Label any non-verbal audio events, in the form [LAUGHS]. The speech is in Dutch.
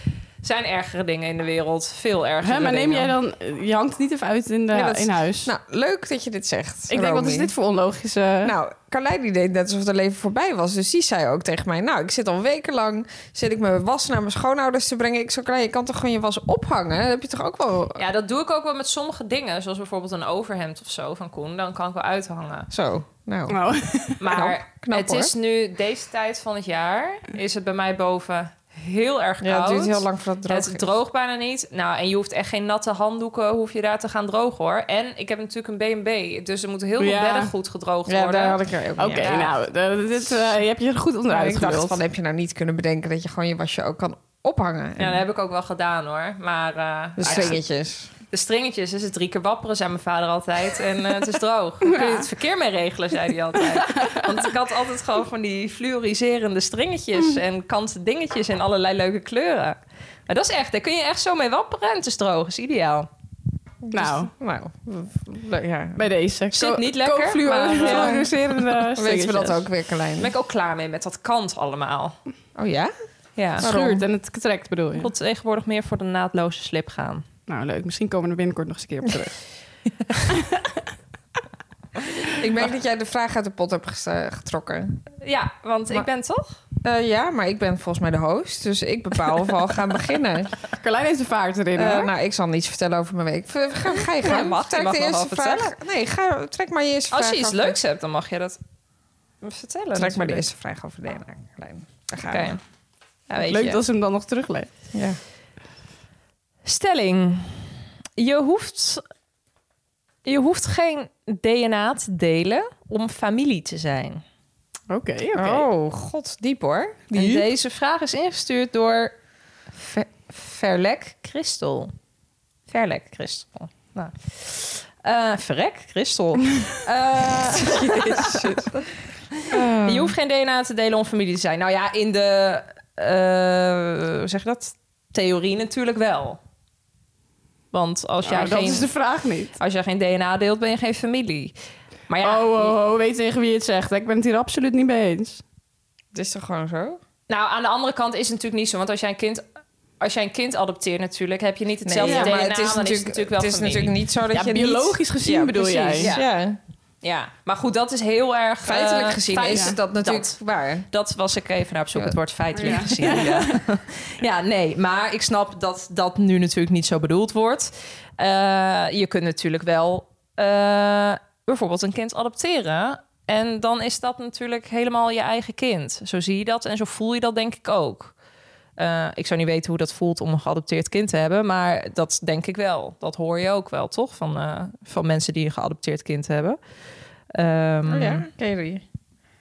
Er zijn ergere dingen in de wereld. Veel ergere Hè, maar neem dingen. jij dan... Je hangt het niet even uit in, de, Ja, dat is- in huis. Nou, leuk dat je dit zegt. ik denk, wat Romy. is dit voor onlogische... Nou, Carlijn die deed net alsof het leven voorbij was. Dus die zei ook tegen mij... Nou, ik zit al wekenlang... zit ik mijn was naar mijn schoonouders te brengen. Ik zo, Carlijn, je kan toch gewoon je was ophangen? Dat heb je toch ook wel... Ja, dat doe ik ook wel met sommige dingen. Zoals bijvoorbeeld een overhemd of zo van Koen. Dan kan ik wel [LAUGHS] uithangen. Zo, nou. Nou, Maar knap het hoor. is nu, deze tijd van het jaar... is het bij mij boven heel erg koud. Ja, het duurt heel lang voordat het droog Het is. droogt bijna niet. Nou, en je hoeft echt geen natte handdoeken hoef je daar te gaan drogen hoor. En ik heb natuurlijk een B&B, dus er moeten heel veel Ja. bedden goed gedroogd Ja, worden. daar had ik er ook Oké, niet aan. Ja. nou, eh, dit, eh, je hebt je er goed Maar onderuit ik dacht geduld. van, heb je nou niet kunnen bedenken dat je gewoon je wasje ook kan ophangen? Ja, dat heb ik ook wel gedaan hoor. Maar eh, De stringetjes. de stringetjes is het drie keer wapperen, zei mijn vader altijd. En eh, het is droog. Daar kun je het verkeer mee regelen, zei hij altijd. Want ik had altijd gewoon van die fluoriserende stringetjes en kanten dingetjes in allerlei leuke kleuren. Maar dat is echt, daar kun je echt zo mee wapperen en het is droog. is ideaal. Nou, Nou, leuk, ja. bij deze. Zit Ko- niet lekker, koopfluo- [LAUGHS] maar, eh, fluoriserende Dan [LAUGHS] weten we dat stingetjes. ook weer, Carlijn. Daar ben ik ook klaar mee met dat kant allemaal. Oh ja? Ja. Het schuurt en het trekt, bedoel Ik je? wil tegenwoordig meer voor de naadloze slip gaan. Nou, leuk. Misschien komen we er binnenkort nog eens een keer op [LAUGHS] terug. Ik merk dat jij de vraag uit de pot hebt ges- eh, getrokken. Ja, want Maar- ik ben toch? Eh, ja, maar ik ben volgens mij de host, dus ik bepaal of we al gaan [LAUGHS] beginnen. Carlijn heeft de vaart erin, Eh, hoor. nou, ik zal niets vertellen over mijn week. Ga, ga, ga je gang. Ja, mag. Je Trek mag de nog eerste wel vraag. Nee, ga, trek maar je eerste Als vraag je iets af. leuks hebt, dan mag je dat vertellen. Trek maar de natuurlijk. eerste vraag over de DNA, Carlijn. Daar gaan Oké. we. Ja, weet leuk je. dat ze hem dan nog terugleest. Ja. Stelling. Je hoeft, je hoeft geen DNA te delen om familie te zijn. Oké, oké. Nou, Oh, god, diep hoor. En deze vraag is ingestuurd door Ver- Verlek Christel. Verlek Christel. Nou. Eh, verrek [LAUGHS] Christel. Eh, [LAUGHS] Oh. je hoeft geen DNA te delen om familie te zijn. Nou ja, in de eh, hoe zeg je dat? Theorie natuurlijk wel. Want als jij Nou, dat geen is de vraag niet. als jij geen DNA deelt, ben je geen familie. Maar ja, Oh, oh, oh, weet tegen wie je het zegt. hè? Ik ben het hier absoluut niet mee eens. Het is toch gewoon zo? nou aan de andere kant is het natuurlijk niet zo, want als jij een kind als jij een kind adopteert natuurlijk, heb je niet hetzelfde ja, DNA, maar het is dan natuurlijk, is het natuurlijk wel het is familie. natuurlijk niet zo dat Ja, je niet- biologisch gezien Ja, bedoel precies, jij. Ja. Ja, maar goed, dat is heel erg eh, Feitelijk gezien feit- is dat natuurlijk Dat. waar. Dat was ik even naar op zoek, Ja. het woord feitelijk Ja. gezien. [LAUGHS] Ja. ja, nee, maar ik snap dat dat nu natuurlijk niet zo bedoeld wordt. Eh, je kunt natuurlijk wel eh, bijvoorbeeld een kind adopteren. En dan is dat natuurlijk helemaal je eigen kind. Zo zie je dat en zo voel je dat denk ik ook. Eh, ik zou niet weten hoe dat voelt om een geadopteerd kind te hebben, maar dat denk ik wel. Dat hoor je ook wel, toch? Van, eh, van mensen die een geadopteerd kind hebben. Ehm, Oh ja. ja, ken je die?